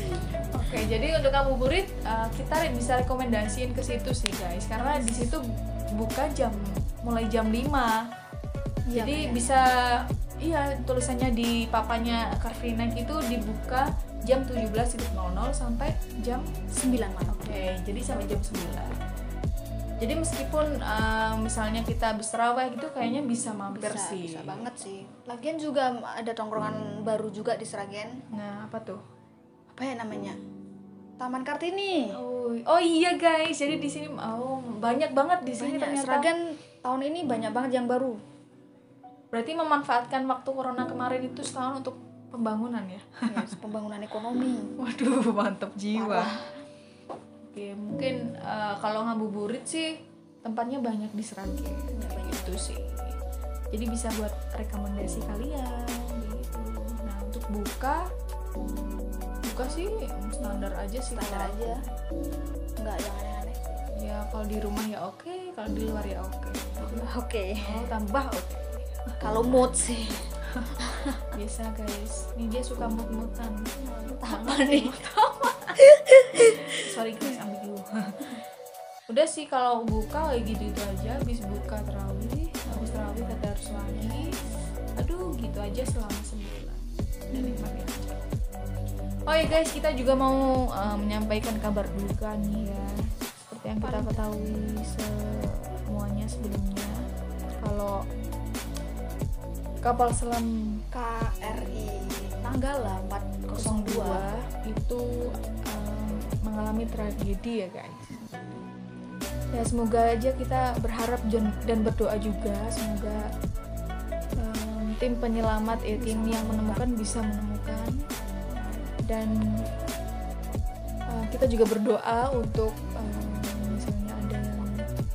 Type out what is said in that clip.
Oke, jadi untuk ngabuburit uh, kita bisa rekomendasiin ke situ sih guys, karena di situ buka jam mulai jam 5 Iya, Jadi kayak. bisa iya tulisannya di papanya Night itu dibuka jam 17.00 sampai jam 9 malam Oke, jadi sampai jam 9. Jadi meskipun uh, misalnya kita habis terawih gitu kayaknya bisa mampir bisa, sih. bisa banget sih lagian juga ada tongkrongan baru juga di Seragen Nah, apa tuh? apa ya namanya Taman Kartini Oh, oh iya guys, jadi di sini oh banyak banget di sini ternyata. Seragen tahun ini banyak banget yang baru Berarti memanfaatkan waktu corona kemarin itu setahun untuk pembangunan ya. yes, pembangunan ekonomi Waduh, mantap jiwa. Parah. Oke, mungkin uh, kalau ngabuburit sih tempatnya banyak di Seragen. banyak Itu sih. Jadi bisa buat rekomendasi kalian gitu. Nah, untuk buka buka sih standar aja sih standar kalau aja nggak yang aneh-aneh ya kalau di rumah ya oke kalau di luar ya oke oke oh tambah oke kalau mood sih. Biasa guys. Ini dia suka mut-mutan apa nih? Sorry guys ambil dulu. Udah sih kalau buka kayak gitu itu aja. Habis buka terawih habis terawih kata harus lagi aduh gitu aja selama sebulan. Dan nikmatin aja. Oh ya guys kita juga mau uh, menyampaikan kabar duka nih ya. Seperti yang kita ketahui semuanya sebelumnya kalau kapal selam KRI Nanggala 402 402 itu um, mengalami tragedi ya guys. Ya semoga aja kita berharap dan berdoa juga. Semoga um, tim penyelamat ya tim yang menemukan bisa menemukan. Dan uh, kita juga berdoa untuk